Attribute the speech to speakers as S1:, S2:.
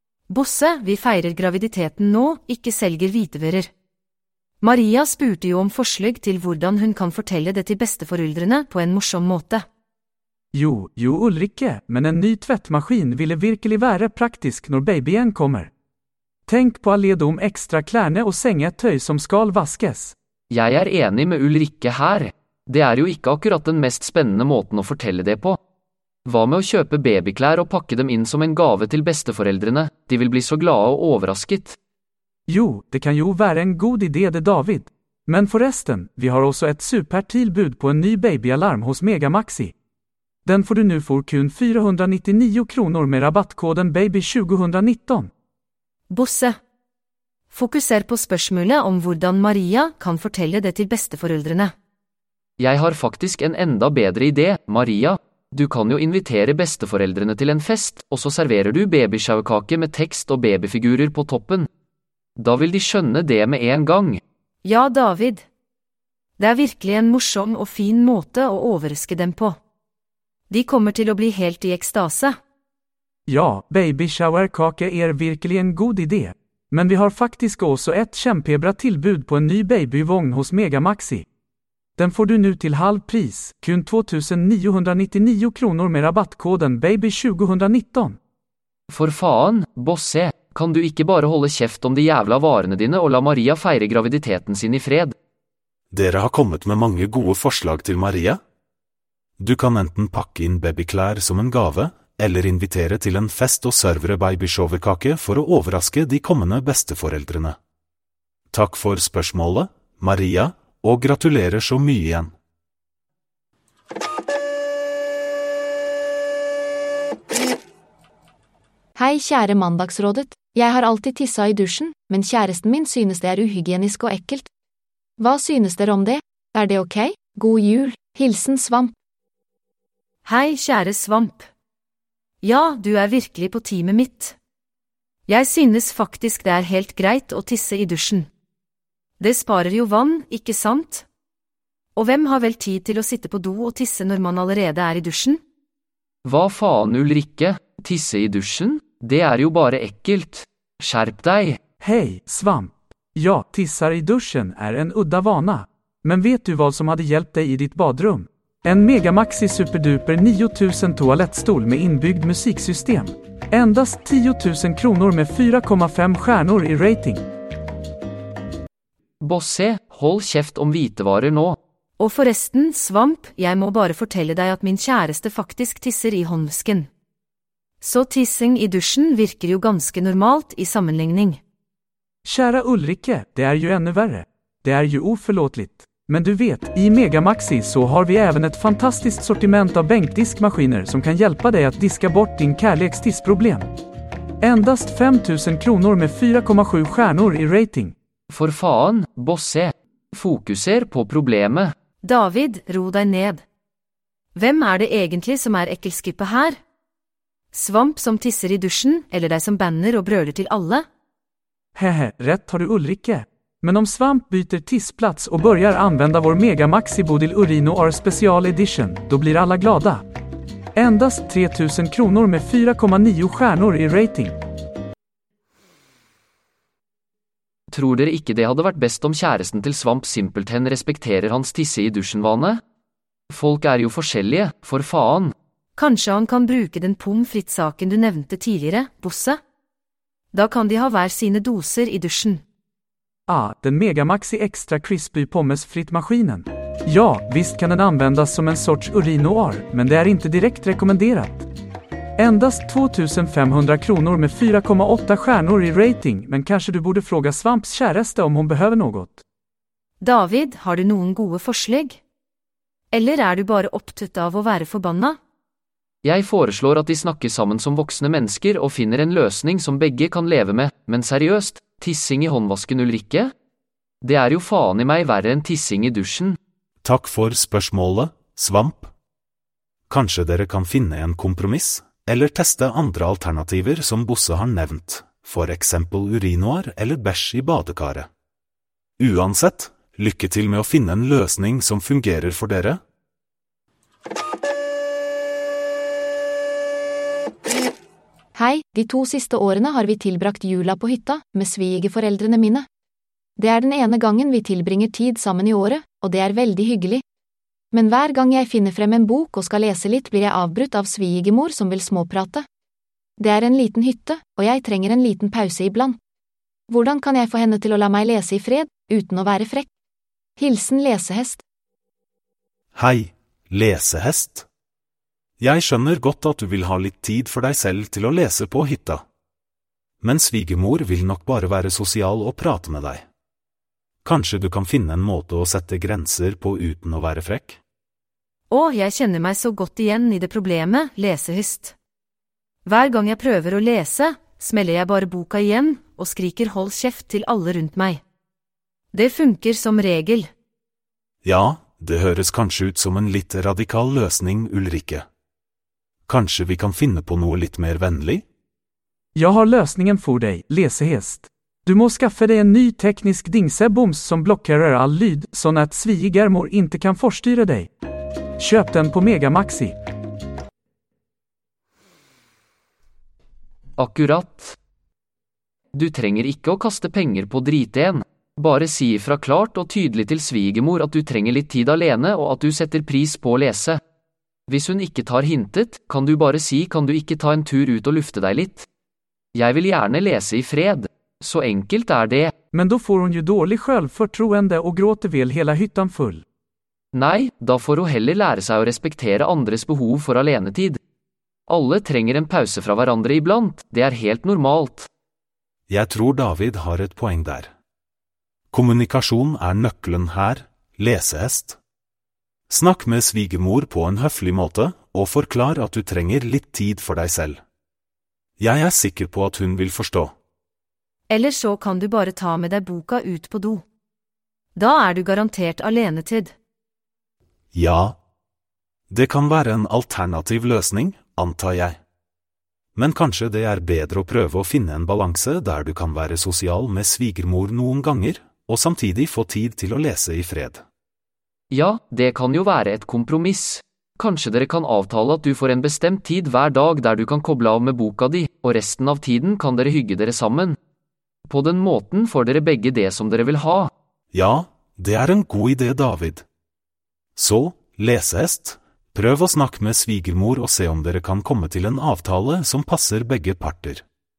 S1: Bosse, vi feirer graviditeten nå, ikke selger hvitevører. Maria spurte jo om forslag til hvordan hun kan fortelle det til besteforeldrene på en morsom måte.
S2: Jo, jo Ulrikke, men en ny tvättmaskin ville virkelig være praktisk når babyen kommer. Tenk på alle de ekstra klærne og sengetøy som skal vaskes.
S3: Jeg er enig med Ulrikke her. Det er jo ikke akkurat den mest spennende måten å fortelle det på. Hva med å kjøpe babyklær og pakke dem inn som en gave til besteforeldrene, de vil bli så glade og overrasket.
S2: Jo, det kan jo være en god idé det David. Men forresten, vi har også et supertilbud på en ny babyalarm hos Megamaxi. Den får du nu for kun 499 kronor med rabattkoden BABY2019.
S1: Bosse. Fokuser på spørsmålet om hvordan Maria kan fortelle det til besteforeldrene.
S3: Jeg har faktisk en enda bedre idé, Maria. Du kan jo invitere besteforeldrene til en fest, og så serverer du babysjauekake med tekst og babyfigurer på toppen. Da vil de skjønne det med en gang.
S1: Ja, David. Det er virkelig en morsom og fin måte å overraske dem på. De kommer til å bli helt i ekstase.
S2: Ja, babyshowerkake er virkelig en god idé. Men vi har faktisk også et kjempebra tilbud på en ny babyvogn hos Megamaxi. Den får du nu til halv pris, kun 2999 kronor med rabattkoden BABY2019.
S3: For faen, Bosse, kan du ikke bare holde kjeft om de jævla varene dine og la Maria feire graviditeten sin i fred?
S4: Dere har kommet med mange gode forslag til Maria. Du kan enten pakke inn babyklær som en gave, eller invitere til en fest og servere babyshowerkake for å overraske de kommende besteforeldrene. Takk for spørsmålet, Maria, og gratulerer så mye igjen.
S5: Hei, kjære Mandagsrådet. Jeg har alltid tissa i dusjen, men kjæresten min synes det er uhygienisk og ekkelt. Hva synes dere om det? Er det ok? God jul. Hilsen Svamp.
S1: Hei, kjære Svamp. Ja, du er virkelig på teamet mitt. Jeg synes faktisk det er helt greit å tisse i dusjen. Det sparer jo vann, ikke sant? Og hvem har vel tid til å sitte på do og tisse når man allerede er i dusjen?
S3: Hva faen, Ulrikke? Tisse i dusjen? Det er jo bare ekkelt. Skjerp deg.
S2: Hei, Svamp. Ja, tisser i dusjen er en udda vana. Men vet du hva som hadde hjulpet deg i ditt badrum? En Megamaxi Superduper 9000 toalettstol med innbygd musiksystem. Endast 10 000 kroner med 4,5 stjerner i rating.
S3: Bosse, hold kjeft om hvitevarer nå.
S1: Og forresten, Svamp, jeg må bare fortelle deg at min kjæreste faktisk tisser i håndvasken. Så tissing i dusjen virker jo ganske normalt i sammenligning.
S2: Kjære Ulrike, det er jo enda verre. Det er jo oförlåtligt. Men du vet, i Megamaxi så har vi även et fantastisk sortiment av benkdiskmaskiner som kan hjelpe deg å diske bort din kjærlighetstissproblem. tissproblem. Endast 5000 kroner med 4,7 stjerner i rating.
S3: For faen, Bosse. Fokuser på problemet.
S1: David, ro deg ned. Hvem er det egentlig som er ekkelskippet her? Svamp som tisser i dusjen, eller deg som banner og brøler til alle?
S2: Hehe, rett har du Ulrike. Men om Svamp byter tissplats begynner börjar anvende vår Megamaxi Bodil Urino R Special Edition, da blir alle glada. Endast 3000 kroner med 4,9 stjerner i rating.
S3: Tror dere ikke det hadde vært best om kjæresten til Svamp simpelthen respekterer hans tisse i dusjen-vane? Folk er jo forskjellige, for faen.
S1: Kanskje han kan bruke den pommes frites-saken du nevnte tidligere, Bosse? Da kan de ha hver sine doser i dusjen.
S2: Ah, den Megamaxi Extra Crispy Pommes fritt-maskinen. Ja, visst kan den anvendes som en sorts urinoar, men det er ikke direkte rekommenderat. Endast 2500 kronor med 4,8 stjärnor i rating, men kanske du borde fråga Svamps kjæreste om hon behöver något.
S1: David, har du noen gode forslag? Eller er du bare opptatt av å være forbanna?
S3: Jeg foreslår at de snakker sammen som voksne mennesker og finner en løsning som begge kan leve med, men seriøst, tissing i håndvasken Ulrikke? Det er jo faen i meg verre enn tissing i dusjen.
S4: Takk for spørsmålet, Svamp. Kanskje dere kan finne en kompromiss, eller teste andre alternativer som Bosse har nevnt, for eksempel urinoar eller bæsj i badekaret. Uansett, lykke til med å finne en løsning som fungerer for dere.
S5: Hei, de to siste årene har vi tilbrakt jula på hytta med svigerforeldrene mine. Det er den ene gangen vi tilbringer tid sammen i året, og det er veldig hyggelig. Men hver gang jeg finner frem en bok og skal lese litt, blir jeg avbrutt av svigermor som vil småprate. Det er en liten hytte, og jeg trenger en liten pause iblant. Hvordan kan jeg få henne til å la meg lese i fred, uten å være frekk? Hilsen lesehest.
S4: Hei, lesehest. Jeg skjønner godt at du vil ha litt tid for deg selv til å lese på hytta. Men svigermor vil nok bare være sosial og prate med deg. Kanskje du kan finne en måte å sette grenser på uten å være frekk?
S1: Å, jeg kjenner meg så godt igjen i det problemet, lesehyst. Hver gang jeg prøver å lese, smeller jeg bare boka igjen og skriker hold kjeft til alle rundt meg. Det funker som regel.
S4: Ja, det høres kanskje ut som en litt radikal løsning, Ulrikke. Kanskje vi kan finne på noe litt mer vennlig?
S2: Jeg har løsningen for deg, lesehäst. Du må skaffe deg en ny teknisk dingseboms som blokkerer all lyd sånn at svigermor ikke kan forstyrre deg. Kjøp den på Megamaxi.
S3: Akkurat. Du trenger ikke å kaste penger på driten. Bare si ifra klart og tydelig til svigermor at du trenger litt tid alene og at du setter pris på å lese. Hvis hun ikke tar hintet, kan du bare si kan du ikke ta en tur ut og lufte deg litt. Jeg vil gjerne lese i fred. Så enkelt er det.
S2: Men da får hun jo dårlig selvfortroende og gråter vel hele hytta full.
S3: Nei, da får hun heller lære seg å respektere andres behov for alenetid. Alle trenger en pause fra hverandre iblant, det er helt normalt.
S4: Jeg tror David har et poeng der. Kommunikasjon er nøkkelen her, lesehest. Snakk med svigermor på en høflig måte, og forklar at du trenger litt tid for deg selv. Jeg er sikker på at hun vil forstå.
S1: Eller så kan du bare ta med deg boka ut på do. Da er du garantert alenetid.
S4: Ja, det kan være en alternativ løsning, antar jeg. Men kanskje det er bedre å prøve å finne en balanse der du kan være sosial med svigermor noen ganger, og samtidig få tid til å lese i fred.
S3: Ja, det kan jo være et kompromiss. Kanskje dere kan avtale at du får en bestemt tid hver dag der du kan koble av med boka di, og resten av tiden kan dere hygge dere sammen. På den måten får dere begge det som dere vil ha.
S4: Ja, det er en god idé, David. Så, lesehest, prøv å snakke med svigermor og se om dere kan komme til en avtale som passer begge parter.